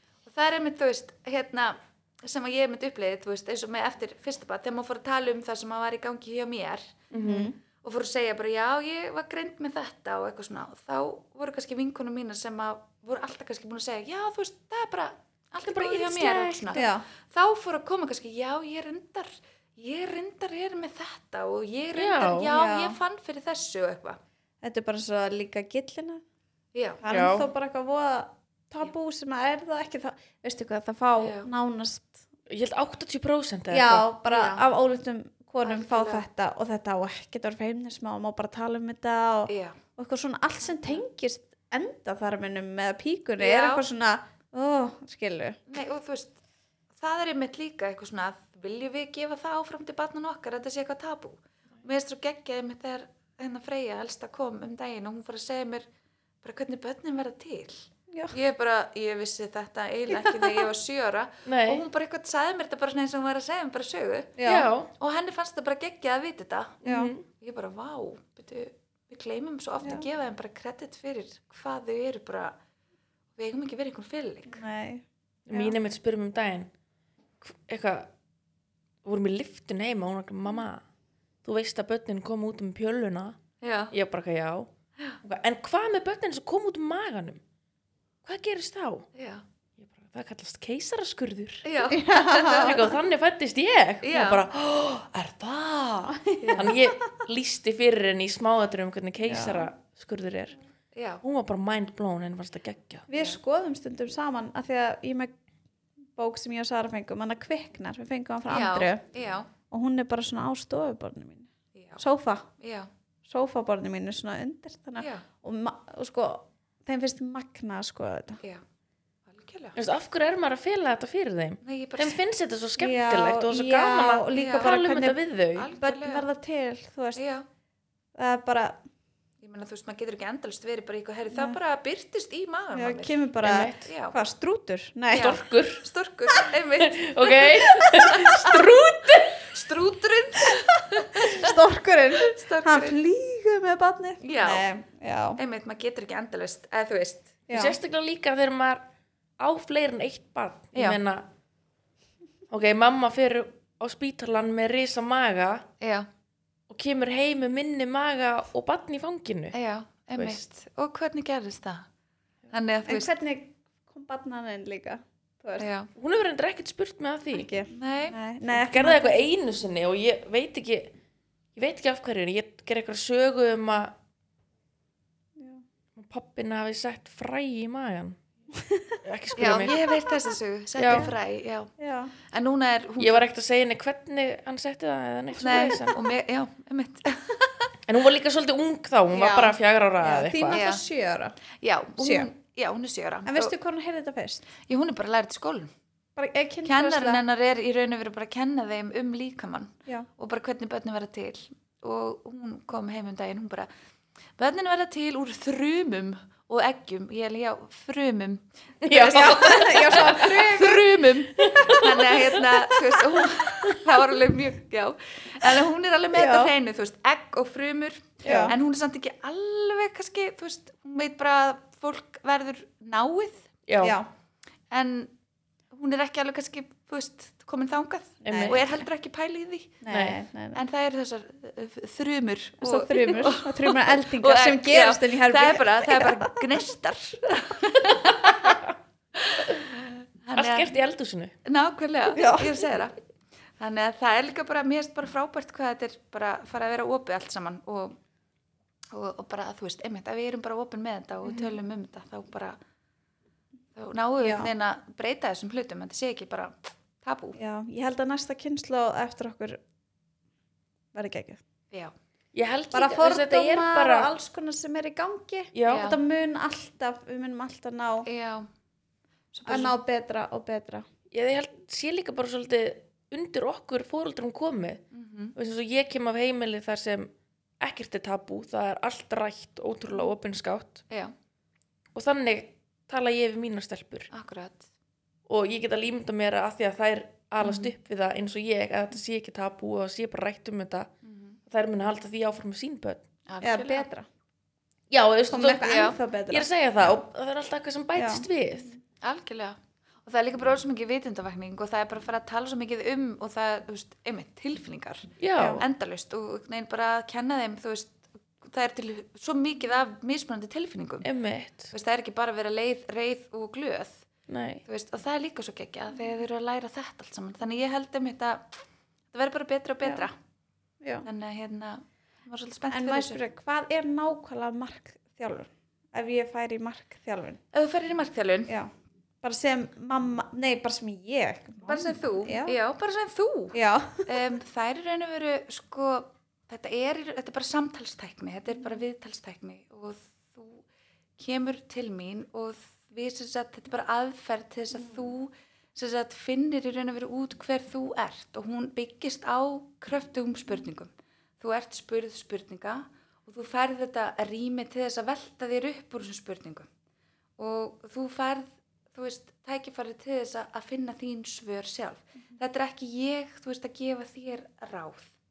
og það er einmitt, þú veist, hérna sem að ég einmitt uppleiði, þú veist, eins og með eftir fyrsta bara, þegar maður fór að tala um það sem að var í gangi hjá mér Mhm. og fór að segja bara, já, ég var greind með þetta og eitthvað svona, og þá voru kannski vinkunum mínar sem að voru alltaf kannski búin að segja, já, þú veist, það er bara allt er bara bara í hjá mér og eitthvað ýmislegt, svona. Já. þá fór að koma kannski, já, ég reyndar ég reyndar er með þetta og ég reyndar, Já. já, Já. ég fann fyrir þessu og eitthvað, Þetta er bara svo líka gillina. já, Það Já. er þó bara eitthvað voða tabú sem að er það ekki það. Veistu hvað, það fá Já. nánast. Ég held 80% eða Já, eitthvað. bara Já. af ólítum konum fá Algjörlega. þetta og þetta á ekki það er feimnism og má bara tala um þetta og, já, og eitthvað svona allt sem tengist enda þar minnum með píkunni Já. er eitthvað svona, ó, skilu. nei, og þú veist það er einmitt líka eitthvað svona viljum við gefa það áfram til barnan okkar þetta sé eitthvað tabú, mér er svo geggjaði einmitt þegar hennar Freyja elsta kom um daginn og hún fór að segja mér bara hvernig börnin verða til Já. ég er bara, ég vissi þetta eiginlega ekki þegar ég var sjö ára Nei. og Oh hún bara eitthvað sagði mér þetta bara svona eins og hún var að segja mér bara sögu Já. og henni fannst það bara geggjað að vita þetta Já. Mhm. ég bara, vá, byrju, við gleymum svo ofta að gefa þeim bara kredit fyrir hvað þau eru bara, við eigum ekki verið einhvern fyrirleik. Nei. Mín einmitt spurum um daginn hv- eitthvað við vorum í liftun heima og hún var eitthvað, mamma, þú veist að börnin kom út um pjöluna Já. ég bara eitthvað já Hún eitthvað, en hvað með börnin sem kom út um maganum hvað gerist þá? Já. Ég bara, það kallast keisaraskurður Já. eitthvað, og þannig fættist ég og Já. hún bara, "Ó, er það? þannig ég lísti fyrir henni í smáðaturum hvernig keisaraskurður er Já. hún var bara mind blown en fannst það geggja Við skoðum stundum saman að því að ég er með bók sem ég og Sara fengum, hann að kviknar, við fengum hann frá Andru já, já, og hún er bara svona á stofuborðinu mínu, já, sófa, já, sófaborðinu mínu svona undir þannig, já, að- og, ma- og sko, þeim finnst magna að skoða þetta. já, algjörlega. Veist, af hverju er maður að fela þetta fyrir þeim? Nei, ég bara Þeim finnst þetta svo skemmtilegt og svo já, gaman að og líka já. bara tala um þetta hvernig við þau. börn algjörlega. verða til, þú veist, Já, það er bara, ég meina þú veist, maður getur ekki endalist verið bara í eitthvað, herri, það Nei. bara byrtist í maður já, kemur bara, Einmitt. Já. hvað, strútur? Nei, Já. Storkur, Storkur, einmitt, ok? strúturinn, storkurinn, hann storkurinn. flýgur með barnið. Já. Nei, já. Einmitt, maður getur ekki endalist, eða þú veist. Já. Sérstaklega líka þegar maður á fleiri en eitt barn. Já. Ég meina, ok, mamma fyrir á spítalan með risa maga Já, og kemur heim með minni maga og barn í fanginu. já, einmitt. Veist. Og hvernig gerðist það? Þannig að þú En veist, hvernig kom barnaninn líka? Þú veist, já, Hún hefur endur ekkert spurt með að því. ekki. nei, Nei, nei, Ég gerði eitthvað einu sinni og ég veit ekki ég veit ekki af hverju, en ég gerði eitthvað sögu um að pappin hafi sett fræ í magan ekki já, spyrja mig ég hef veirt þess að sögu, Já. setti fræ, já. Já, En núna er hún, ég var ekkert að segja henni hvernig hann setti það eða neitt nei, svoleiðis, en- og mig, já, einmitt. en hún var líka svolítið ung þá, hún Já. var bara fjagra ára eða já þín eitthvað er Já. það sjö ára. Já, og Sjö. hún, já, hún er sjöra. En veistu hvað hún heyrði þetta fyrst? Já, hún er bara lærið í skólum. Bara, er kynfræðsla- Kennarinn hennar er í raun og veru bara að kenna þeim um líkamann Já, og bara hvernig börnin verða til. Og hún kom heim um daginn, hún bara, börnin verða til úr þrumum og eggjum. Ég er já, frumum. já, já, svo frug. Þrumum. Þannig að hérna, þú veist, hún, það var alveg mjög, já. En hún er alveg með Já. þetta á hreinu, þú veist, egg og frumur. Já. En hún er samt ekki alveg kannski, þú veist, hún veit bara að fólk verður náið. já, Já, en hún er ekki alveg kannski þú veist, komin þangað Einmitt. og er heldur ekki pæli í því nei, nei, nei. en það eru þessar uh, þrumur Og svo og- þrjumur, og- og þrjumur og eldingar sem egg, gerast já, inn í það er herbyggja. bara, það er bara gnistar allt gert í eldusinu nákvæmlega, Já. ég er að segja það þannig að það er líka bara, mér erst bara frábært hvað þetta er bara að fara að vera opið allt saman og, og, og bara þú veist, einmitt að við erum bara opið með þetta og tölum um þetta þá bara þá náum við Mhm. Já. einhvern veginn að breyta þessum hlutum en það sé ekki bara tabú Já, ég held að næsta kynslu eftir okkur verði ekki. já, ég held Bara líka, þú veist, þetta er fordómar bara og alls konar sem er í gangi. já, Já. Þetta mun alltaf, við munum alltaf ná, já. Svo bara að ná betra og betra. ég held sé líka bara svolítið undir okkur fóreldrum komið Mhm. og eins og ég kem af heimili þar sem ekkert er tabú, það er allt rætt ótrúlega opinskátt Já, og þannig tala ég við mínar stelpur akkurat. og ég get að límynda mér að af því að þær alast upp við það eins og ég að þetta sé ekki tabú og það sé bara rætt um þetta þær muni halda því áfram með sín börn Eða Mhm. betra. já, þú veist, Komum þú- eitthvað já. ennþá ég er betra. að segja það og það er alltaf eitthvað sem bætist við Algjörlega. Og það er líka bara orðið svo mikið vitundavækning og það er bara að fara að tala svo mikið um og það, þú veist, einmitt, tilfinningar já, endalust og neinn bara að kenna þeim, þú veist, það er til svo mikið af mismunandi tilfinningum. emmitt Þú veist, það er ekki bara að vera leið, reið og glöð, nei, þú veist, og það er líka svo geggjað þegar þeir eru að læra þetta allt saman. Þannig ég held einmitt að það verður bara betra og betra. Já. Þannig að hérna, ég var svolítið spennt En fyrir maður þessu. spyrja, hvað er nákvæmlega markþjálfun? Ef ég færi í markþjálfun, Ef þú ferir í markþjálun, já. Bara sem mamma, nei, bara sem ég. bara sem þú, Já. já bara sem þú. Já, um, það er raun og veru sko, þetta er, þetta er bara samtalstækni, þetta er bara viðtalstækni og þú kemur til mín og við sem sagt, þetta er bara aðferð til þess að þú sem sagt, finnir í raun og veru út hver þú ert og hún byggist á kröftugum spurningum. Þú ert spurð spurninga og þú færð þetta rými til þess að velta þér upp úr þessum spurningum og þú færð þú veist, tækifæri til þess að að finna þín svör sjálf þetta er ekki ég, þú veist, að gefa þér ráð,